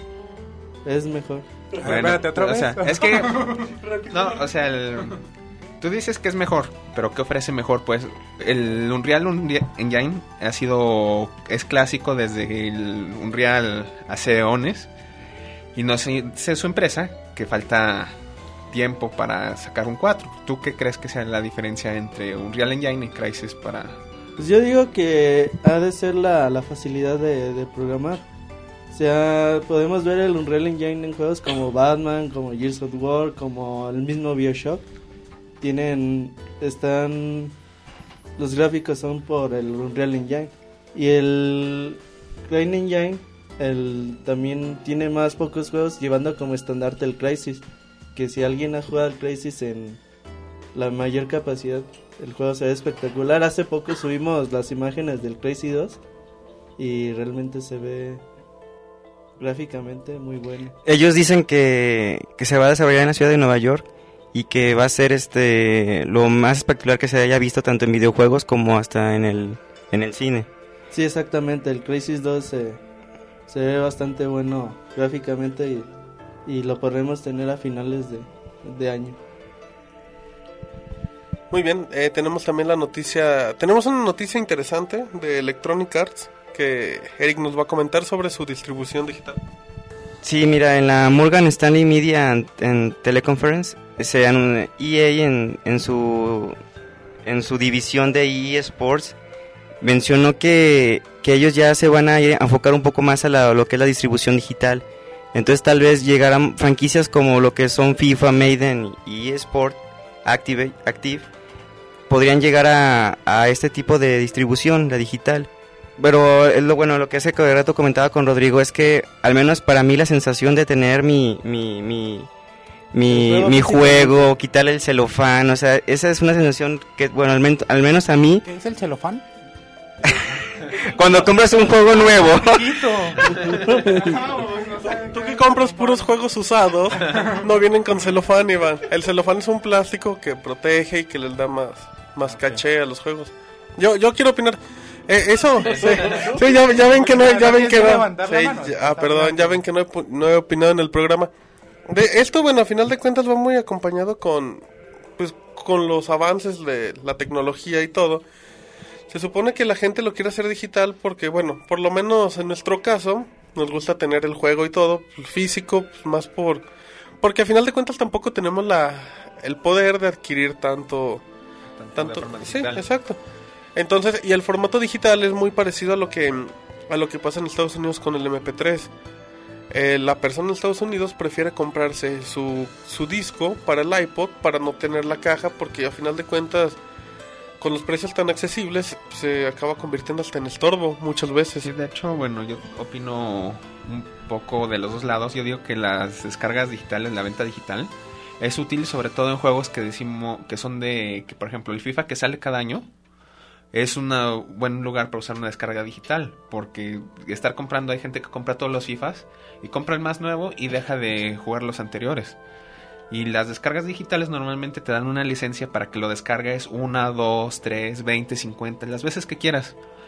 Es mejor. Bueno, espérate, ¿otra o vez? sea, es que... no, o sea, el- tú dices que es mejor, pero ¿qué ofrece mejor? Pues el Unreal Unre- Engine ha sido... es clásico desde el Unreal hace eones. Y no sé, sé su empresa que falta tiempo para sacar un 4. ¿Tú qué crees que sea la diferencia entre Unreal Engine y Crysis para... Pues yo digo que ha de ser la, la facilidad de, de programar. O sea, podemos ver el Unreal Engine en juegos como Batman, como Gears of War, como el mismo Bioshock. Tienen, están, los gráficos son por el Unreal Engine. Y el Crane Engine, el, también tiene más pocos juegos llevando como estandarte el Crisis. Que si alguien ha jugado el Crisis en la mayor capacidad, el juego se ve espectacular. Hace poco subimos las imágenes del Crazy 2 y realmente se ve gráficamente muy bueno. Ellos dicen que, que se va a desarrollar en la ciudad de Nueva York y que va a ser este lo más espectacular que se haya visto tanto en videojuegos como hasta en el, en el cine. Sí, exactamente, el Crazy 2 se, se ve bastante bueno gráficamente y, y lo podremos tener a finales de, de año. Muy bien, eh, tenemos también la noticia, tenemos una noticia interesante de Electronic Arts que Eric nos va a comentar sobre su distribución digital. Sí, mira, en la Morgan Stanley Media en, en Teleconference, se anun- EA en, en su en su división de EA Sports mencionó que, que ellos ya se van a enfocar un poco más a lo que es la distribución digital. Entonces tal vez llegarán franquicias como lo que son FIFA, Maiden y eSport, Active, Active, podrían llegar a, a este tipo de distribución, la digital. Pero es lo bueno, lo que hace que rato comentaba con Rodrigo es que al menos para mí la sensación de tener mi mi mi, juego mi juego, quitarle el celofán, o sea, esa es una sensación que bueno, al, men- al menos a mí ¿Qué es el celofán? cuando compras un juego nuevo, Tú que compras puros juegos usados, no vienen con celofán, Iván. El celofán es un plástico que protege y que les da más, más caché a los juegos. Yo, yo quiero opinar. Eh, eso, sí, sí, ya, ya ven que no, ya ven que no. Sí, ya- ah, perdón, ya ven que no he, no he opinado en el programa. De esto, bueno, a final de cuentas va muy acompañado con, pues, con los avances de la tecnología y todo. Se supone que la gente lo quiere hacer digital porque, bueno, por lo menos en nuestro caso, nos gusta tener el juego y todo, pues, físico, pues, más por... Porque a final de cuentas tampoco tenemos la el poder de adquirir tanto... tanto, tanto sí, exacto. Entonces, y el formato digital es muy parecido a lo que a lo que pasa en Estados Unidos con el MP3. Eh, la persona en Estados Unidos prefiere comprarse su, su disco para el iPod para no tener la caja porque a final de cuentas con los precios tan accesibles se acaba convirtiendo hasta en estorbo muchas veces. Sí, de hecho, bueno, yo opino un poco de los dos lados. Yo digo que las descargas digitales, la venta digital, es útil sobre todo en juegos que decimos que son de, que por ejemplo el FIFA que sale cada año, es un buen lugar para usar una descarga digital, porque estar comprando, hay gente que compra todos los FIFAs y compra el más nuevo y deja de jugar los anteriores. Y las descargas digitales normalmente te dan una licencia para que lo descargues una, dos, tres, veinte, cincuenta, las veces que quieras.